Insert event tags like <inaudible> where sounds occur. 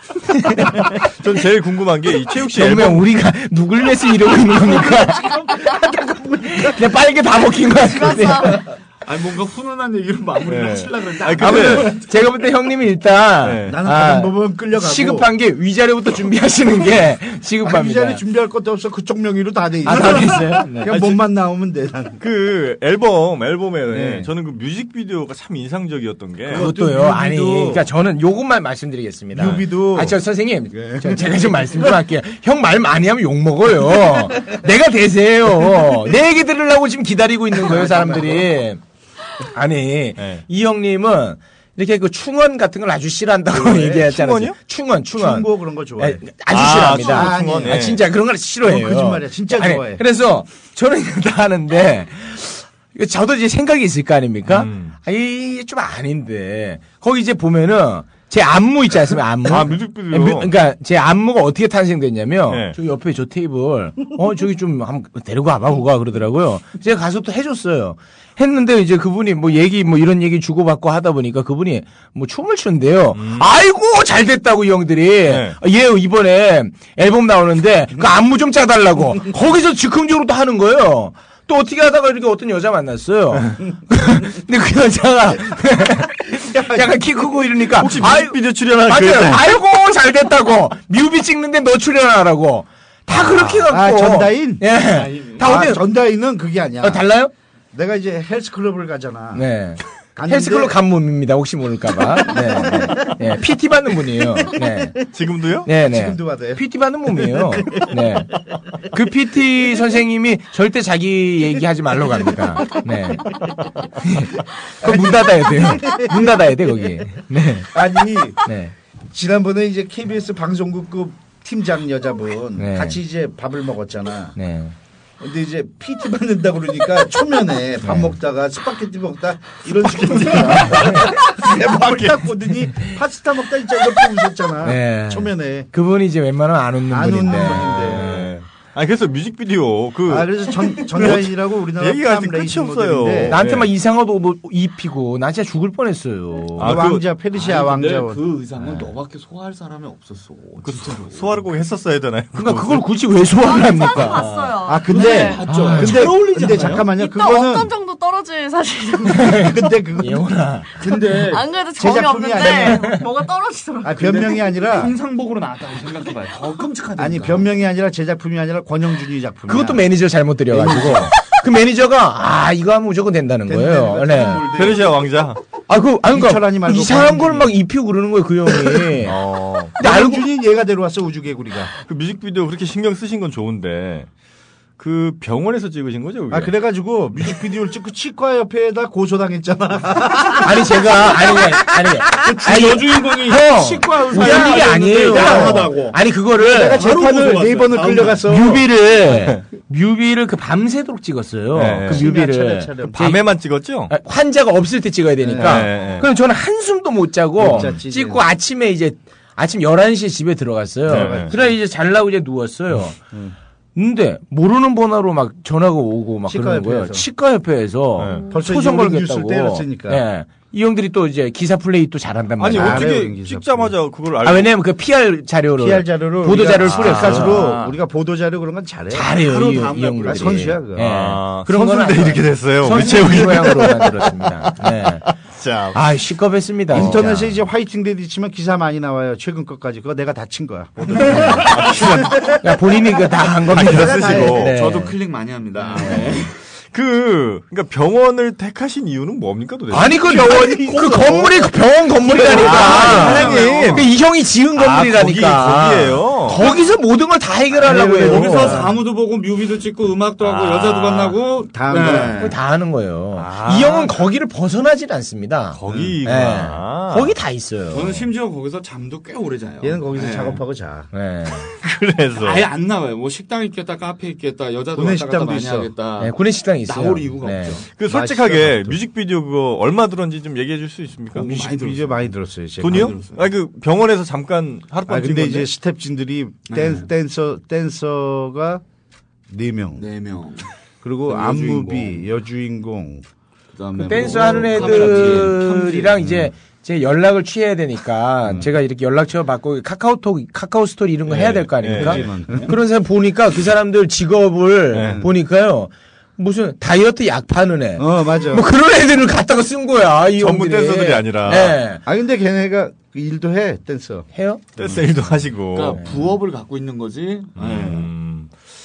전 제일 궁금한 게 이 최욱 씨 정말 앨범 우리가 <laughs> 누굴 위해서 이러고 <laughs> 있는 겁니까? 그냥 빨개 다 먹힌 것 같은데. 그렇죠. 아니 뭔가 훈훈한 얘기로 마무리를 네. 하시려고 그랬는데 아니, 아까 근데 제가 볼 때 형님이 일단 네. 나는 아, 다른 법은 끌려가고. 시급한 게 위자료부터 준비하시는 게 아니, 시급합니다. 미자리 준비할 것도 없어. 그쪽 명의로 다 돼 있어. 아, 다 됐어요? 네. 그냥 몸만 나오면 돼. 난. 그 앨범 앨범에 네. 저는 그 뮤직비디오가 참 인상적이었던 네, 게 그것도요. 아니, 뮤비도- 그러니까 저는 요것만 말씀드리겠습니다. 뮤비도- 네. 아, 저 선생님, 저 제가 좀 말씀 <laughs> 좀 할게요. 형 말 많이 하면 욕 먹어요. 내가 대세예요. 내 얘기 들으려고 지금 기다리고 있는 거예요, 사람들이. 아니, 네. 이 형님은 이렇게 그 충원 같은 걸 아주 싫어한다고 얘기했잖아요. 충원이요? 충원, 충원. 네. 충고 그런 거 좋아해. 아, 주 아, 싫어합니다. 충고, 충원, 아, 예. 진짜 그런 걸 싫어해요. 그건 거짓말이야. 진짜 좋아해. 그래서 저는 <laughs> 이거 다 하는데 이거 저도 이제 생각이 있을 거 아닙니까? 음. 아, 이게 좀 아닌데 거기 이제 보면은 제 안무 있지 않습니까? 안무. 아, 뮤직비디오. 예, 뮤- 그러니까 제 안무가 어떻게 탄생됐냐면 네. 저기 옆에 저 테이블 어 저기 좀 한번 데리고 와봐 그거 그러더라고요. 제가 가서 또 해줬어요. 했는데 이제 그분이 뭐 얘기 뭐 이런 얘기 주고받고 하다 보니까 그분이 뭐 춤을 춘대요. 아이고 잘 됐다고 이 형들이 음. 네. 음. 아, 얘 이번에 앨범 나오는데 그 안무 좀 짜달라고 거기서 즉흥적으로 또 하는 거예요. 또 어떻게 하다가 이렇게 어떤 여자 만났어요. <laughs> 근데 그 여자가 <laughs> 약간 키 크고 이러니까 혹시 아이- 뮤직비디오 출연한 그 맞아요. 여자 뭐. 아이고 잘 됐다고. 뮤비 찍는데 너 출연하라고. 다 그렇게 갖고. 아, 전다인? 예. 다 아, 어디 전다인은 그게 아니야. 어, 달라요? 내가 이제 헬스클럽을 가잖아. 네. 갔는데- 헬스클럽 간몸입니다. 혹시 모를까봐. 네. 네. 네. PT 받는 분이에요. 네. 지금도요? 네, 네. 지금도 받아요. PT 받는 몸이에요. 네. 그 PT 선생님이 절대 자기 얘기하지 말라고 합니다. 네. 그럼 문 닫아야 돼요. 문 닫아야 돼, 거기. 네. 아니 네. 지난번에 이제 KBS 방송국급 팀장 여자분 네. 같이 이제 밥을 먹었잖아. 네. 근데 이제 PT 받는다 그러니까 네. 초면에 밥 먹다가 스파게티 먹다 이런 식으로 내 밥을 딱 보더니 파스타 먹다 진짜 이렇게 웃었잖아. 네. 초면에 그분이 이제 웬만하면 안 웃는 안 웃는 분인데. 분인데. 네. 아 그래서 뮤직비디오 그 아 그래서 전 전자인이라고 우리나라 얘기가 탑 아직 끝이 레이싱 없어요. 모델인데 나- 나한테 네. 막 이상한 옷 입히고 나 진짜 죽을 뻔했어요. 아, 그- 왕자 페르시아 근데 왕자 그 의상은 너밖에 소화할 사람이 없었어 그 진짜로 소화를 꼭 했었어야 되나요? 그러니까 그걸 굳이 왜 소화를 찾아서 합니까? 봤어요. 아 근데 맞죠 근데 잘 어울리지 근데 않아요? 잠깐만요. 네. 이따 어떤 그거는 정도 떨어질 사실 <laughs> 근데 그거 예원아. 근데 <laughs> 안 그래도 제 정이 작품이 없는데 뭐가 떨어지더라고. <laughs> 아 변명이 아니라 인상복으로 나왔다고 생각해봐요 더 끔찍하다 아니 변명이 아니라 제 작품이 아니라 권영준이 작품이야. 그것도 매니저 잘못 들여가지고 <laughs> 그 매니저가 아 이거 하면 무조건 된다는 거예요. 네. 페르시아 왕자. 아그 아 이철환이 그러니까 말고 이상한 걸 막 권영준이. 입히고 그러는 거예요 그 형이. 어. 근데 알고 권영준이 얘가 데려왔어 우주개구리가. 그 뮤직비디오 그렇게 신경 쓰신 건 좋은데 그 병원에서 찍으신 거죠? 그게? 아 그래가지고 뮤직비디오를 찍고 치과 옆에다 고소당했잖아. 아니 제가 아니 아니 아니 여주인공이 치과 의사 이런 얘기 아니에요. 야하다고. 아니 그거를 어? 내가 재판을 네 번을 끌려갔어. 뮤비를 뮤비를 그 밤새도록 찍었어요. 네. 그 뮤비를 차례, 차례. 그 밤에만 찍었죠? 아, 환자가 없을 때 찍어야 되니까. 네, 네, 네. 그럼 저는 한숨도 못 자고 못 잤지, 찍고 이제. 아침에 이제 아침 11시에 집에 들어갔어요. 네, 네. 음, 그래 이제 잘라고 이제 누웠어요. 근데 모르는 번호로 막 전화가 오고 막 그러는 치과협회에서. 거예요. 치과협회에서 네. 벌써 소송 이런 뉴스를 걸겠다고. 때렸으니까. 예. 이 형들이 또 이제 기사 플레이 또 잘한단 아니 말이야. 아, 어떻게 알아요, 찍자마자 그걸 알고 아, 왜냐면 그 PR 자료를 PR 자료를 보도 자료를 뿌렸어. 가수로 아. 우리가 보도 자료 그런 건 잘해. 잘해요. 바로 이, 다음 이 날 형들이. 선수야 그거. 예. 아, 그런 건 선수인데 아니에요. 이렇게 됐어요. 우리 선수 체육이. 모양으로 만들었습니다. 네. 자, 아, 시겁했습니다. 진짜. 인터넷에 이제 화이팅 데디 치면 기사 많이 나와요. 최근 것까지 그거 내가 다친 거야. <laughs> 야, 본인이 그거 다 한 겁니다. 기사 쓰시고. 네. 저도 클릭 많이 합니다. 어. 네. 그 그러니까 병원을 택하신 이유는 뭡니까 도대체? <laughs> 아니 그 병원 그 건물이 그 병원 건물이라니까. 그 아, 아, 사장님. 그이 형이 지은 건물이라니까. 아, 거기, 거기예요? 거기서 모든 걸 다 해결하려고 해요. 거기서 사무도 보고 뮤비도 찍고 음악도 하고 여자도 만나고 아. 네. 다음 그걸 다 하는 거예요. 이 형은 거기를 벗어나질 않습니다. 거기가 예. 거기 다 있어요. 저는 심지어 거기서 잠도 꽤 오래 자요. 얘는 거기서 네. 작업하고 자. 예. 그래서 아예 안 나와요. 뭐 식당 있겠다, 카페 있겠다, 여자도 구내 왔다 갔다 식당도 많이 있어. 하겠다. 예, 군의 식당이 있어요. 나올 이유가 네. 없죠. 그 솔직하게 뮤직비디오 그거 얼마 들었는지 좀 얘기해 줄 수 있습니까? 오, 많이 들었어요. 이제 많이 들었어요. 제가. 돈이요? 들었어요. 아 그 병원에서 잠깐 하룻밤 아 찍은 건데 근데 이제 스텝진들이 네. 댄, 댄서 댄서가 네 명. 네 명. 그리고 여주인공. 안무비 여주인공 그다음에 댄스 뭐 하는 카메라팀, 애들이랑 이제 제 연락을 취해야 음. 되니까 제가 이렇게 연락처 받고 카카오톡, 카카오 스토리 이런 거 네. 해야 될 거 아닙니까? 그런 사람 보니까 그 사람들 직업을 네. 보니까요. 무슨 다이어트 약 파는 애. 어 맞아 뭐 그런 애들을 갖다가 쓴 거야. 이 전문 형들이. 댄서들이 아니라. 네. 아 근데 걔네가 그 일도 해 댄서 해요? 댄스 일도 하시고. 네. 그러니까 부업을 갖고 있는 거지. 네. 음.